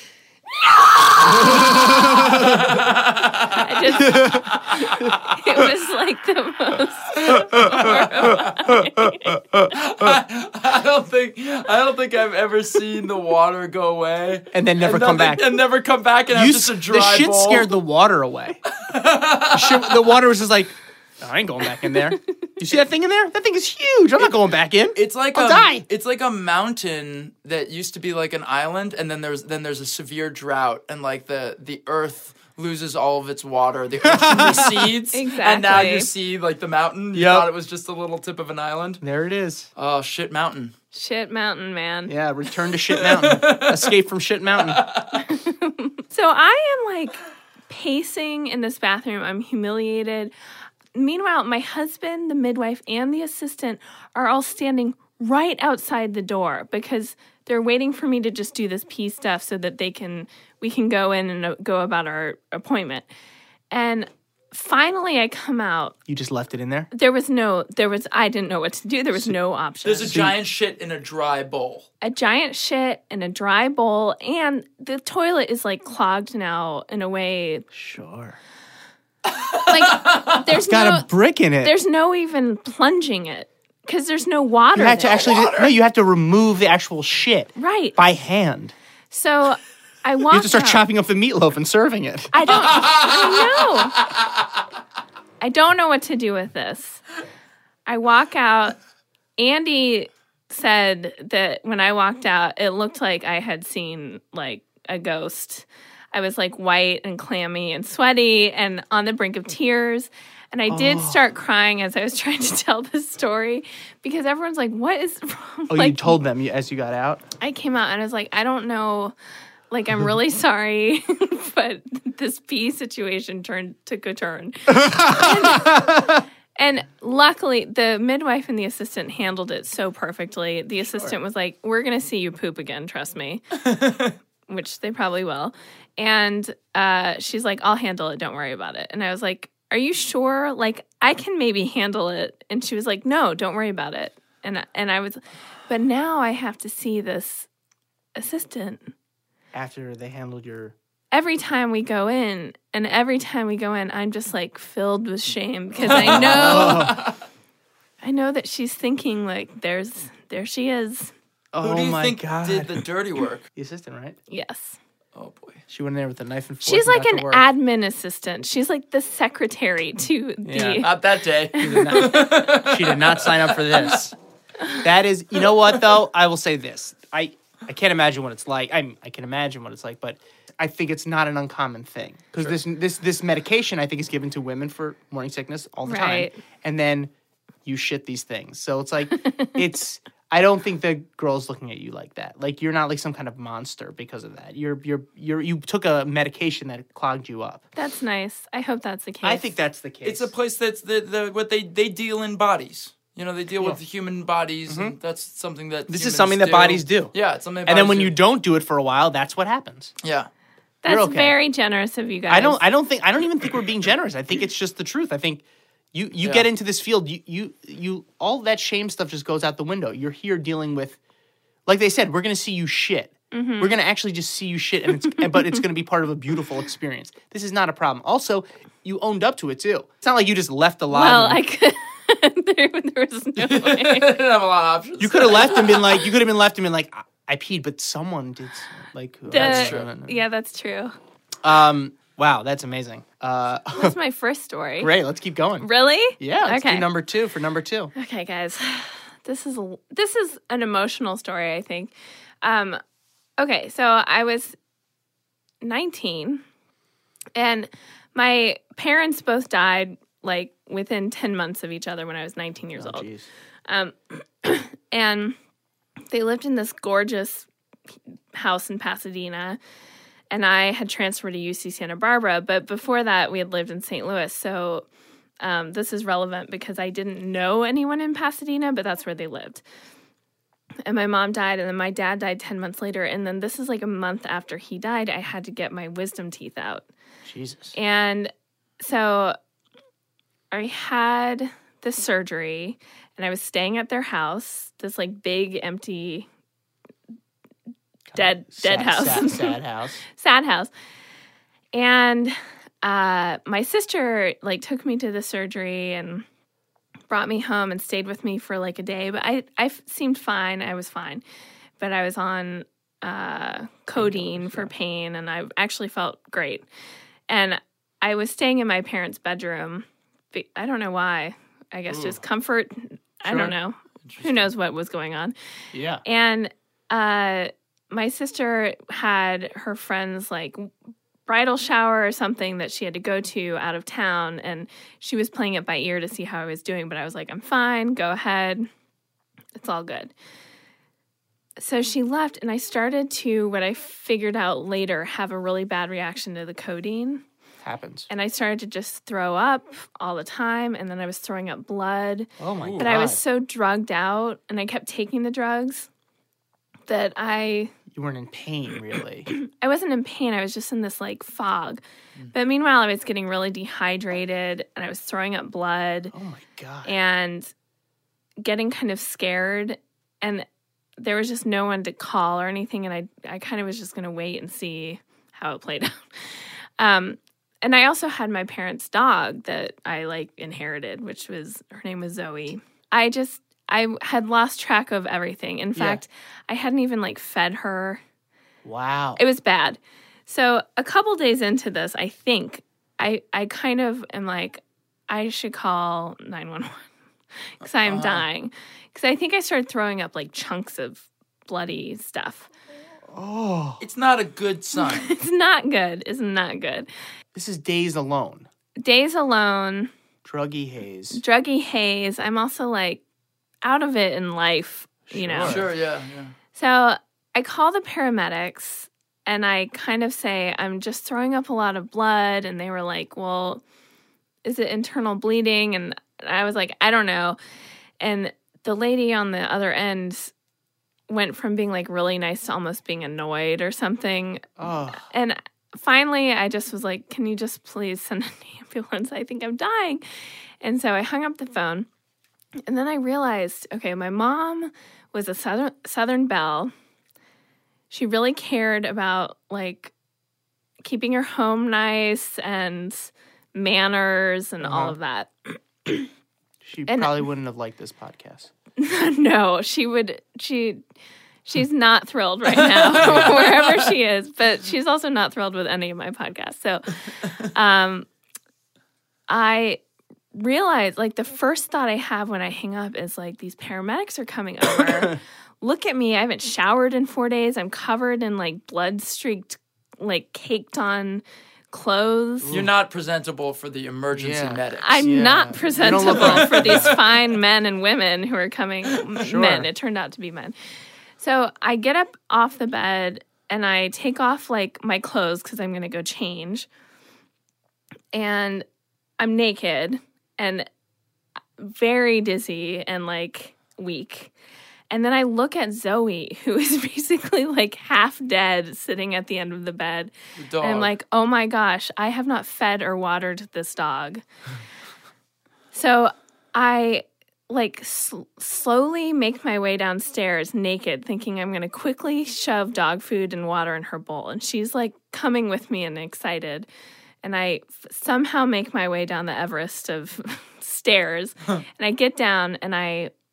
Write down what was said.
"No!" I just, it was like the most I don't think I don't think I've ever seen the water go away And then never come nothing- back. and never come back and You have s- just a the dry shit bowl. scared the water away. The shit- the water was just like, "Oh, I ain't going back in there. You see that thing in there? That thing is huge. I'm not going back in. It's like I'll a die. it's like a mountain that used to be like an island, and then there's then there's a severe drought, and like the the earth loses all of its water, the ocean recedes, and now you Exactly. see like the mountain. You Yep. thought it was just a little tip of an island. There it is. Oh shit, mountain. shit mountain, man. Yeah, return to Shit Mountain. Escape from Shit Mountain. So I am like pacing in this bathroom. I'm humiliated. Meanwhile, my husband, the midwife, and the assistant are all standing right outside the door because they're waiting for me to just do this pee stuff so that they can we can go in and uh, go about our appointment. And finally I come out. You just left it in there? There was no there was I didn't know what to do. There was no option There's a giant shit in a dry bowl. a giant shit and a dry bowl and the toilet is like clogged now in a way Sure. like there's Got no a brick in it. there's no even plunging it because there's no water you had to there. actually no, you have to remove the actual shit right by hand. so i You walked have to start out. chopping up the meatloaf and serving it. i don't i know i don't know what to do with this i walk out andy said that when i walked out it looked like i had seen like a ghost i was like white and clammy and sweaty and on the brink of tears and i Oh. did start crying as i was trying to tell this story because everyone's like what is wrong Oh, you like told them you- as you got out. I came out and I was like, I don't know. Like, I'm really sorry, but this pee situation turned took a turn. and, and luckily, the midwife and the assistant handled it so perfectly. The assistant was like, We're going to see you poop again, trust me, which they probably will. And uh, she's like, I'll handle it. Don't worry about it. And I was like, Are you sure? Like, I can maybe handle it. And she was like, No, don't worry about it. And, I- and I was, but now I have to see this assistant After they handled your every time we go in. And every time we go in, I'm just like filled with shame because I know, I know that she's thinking like, there's, there she is. Oh Who do you my think god. did the dirty work? the assistant, right? Yes. Oh boy. She went in there with a knife and fork. She's and like got to an work. admin assistant. She's like the secretary to the. Yeah. Not that day. She did not sign up for this. That is, you know what though? I will say this. I I can't imagine what it's like. I I can imagine what it's like, but I think it's not an uncommon thing because this this this medication I think is given to women for morning sickness all the Right. time, and then you shit these things. So it's like it's. I don't think the girl's looking at you like that. Like you're not like some kind of monster because of that. You're you're you're you took a medication that clogged you up. That's nice. I hope that's the case. I think that's the case. It's a place that's the, the what they they deal in bodies. You know, they deal with human bodies, and that's something that Mm-hmm. This is humans something that bodies do. Yeah, it's something. That and then when bodies you don't do it for a while, that's what happens. do. yeah, that's okay. very generous of you guys. I don't. I don't think. I don't even think we're being generous. I think it's just the truth. I think you you Yeah. get into this field. You you you all that shame stuff just goes out the window. You're here dealing with, like they said, we're gonna see you shit. Mm-hmm. We're gonna actually just see you shit, and it's, but it's gonna be part of a beautiful experience. This is not a problem. Also, you owned up to it too. It's not like you just left the line. Well, I could. there, there was no way. Uh, I didn't have a lot of options. you could have left and been like, you could have been left and been like, I, I peed, but someone did. so- Like who- Uh, true. Yeah, that's true. Um, wow, that's amazing. Uh, That's my first story. great. Let's keep going. Really? Yeah. Let's Okay. do number two for number two. Okay, guys, this is a, this is an emotional story. I think. Um, okay, so I was nineteen, and my parents both died like within ten months of each other when I was nineteen years old. Jeez. and they lived in this gorgeous house in Pasadena. And I had transferred to UC Santa Barbara, but before that, we had lived in St. Louis. So um, this is relevant because I didn't know anyone in Pasadena, but that's where they lived. And my mom died, and then my dad died 10 months later. And then this is like a month after he died, I had to get my wisdom teeth out. Jesus. And so I had the surgery and I was staying at their house, this like big empty dead dead Sad- house. Sad, sad house. sad house. And uh, my sister like took me to the surgery and brought me home and stayed with me for like a day. But I I f- seemed fine. I was fine, but I was on uh, codeine for pain, and I actually felt great. And I was staying in my parents' bedroom. Be- I don't know why. I guess just comfort. I Sure. don't know. Who knows what was going on? Yeah. And uh, my sister had her friend's like bridal shower or something that she had to go to out of town. And she was playing it by ear to see how I was doing. But I was like, I'm fine. Go ahead. It's all good. So she left, and I started to what I figured out later have a really bad reaction to the codeine. Happens. And I started to just throw up all the time. And then I was throwing up blood. Oh my But god. I was so drugged out and I kept taking the drugs that I you weren't in pain really. I wasn't in pain. I was just in this like fog. Mm. But meanwhile, I was getting really dehydrated and I was throwing up blood oh my god. and getting kind of scared and there was just no one to call or anything and I I kind of was just going to wait and see how it played out. Um and I also had my parents' dog that I like inherited, which was her name was Zoe. I just I had lost track of everything. In fact, I hadn't even like fed her wow. it was bad. So a couple days into this, I think I I kind of am like I should call nine one one because I am dying because I think I started throwing up like chunks of bloody stuff. Oh, It's not a good sign. It's not good. It's not good. this is days alone. Days alone, Druggy haze. druggy haze. I'm also like out of it in life, you know. sure, yeah, yeah. So I call the paramedics and I kind of say, I'm just throwing up a lot of blood. And they were like, Well, is it internal bleeding? And I was like, I don't know. And the lady on the other end went from being like really nice to almost being annoyed or something. Oh. And finally, I just was like, can you just please send an ambulance? I think I'm dying. And so I hung up the phone. And then I realized okay, my mom was a Southern, Southern Belle. She really cared about like keeping her home nice and manners and all of that. She And- probably wouldn't have liked this podcast. no, she would. She she's not thrilled right now wherever she is, but she's also not thrilled with any of my podcasts. So, um, I realized like the first thought I have when I hang up is like these paramedics are coming over. Look at me. I haven't showered in four days. I'm covered in like blood streaked, like caked on clothes. You're not presentable for the emergency Yeah. medics. I'm Yeah. not You don't look presentable for these fine men and women who are coming. m- Sure. Men, it turned out to be men. So I get up off the bed and I take off like my clothes because I'm going to go change. And I'm naked and very dizzy and like weak. And then I look at Zoe, who is basically like half dead sitting at the end of the bed. The dog. And I'm like, oh my gosh, I have not fed or watered this dog. so I like sl- slowly make my way downstairs naked, thinking I'm going to quickly shove dog food and water in her bowl. And she's like coming with me and excited. And I f- somehow make my way down the Everest of stairs. And I get down and I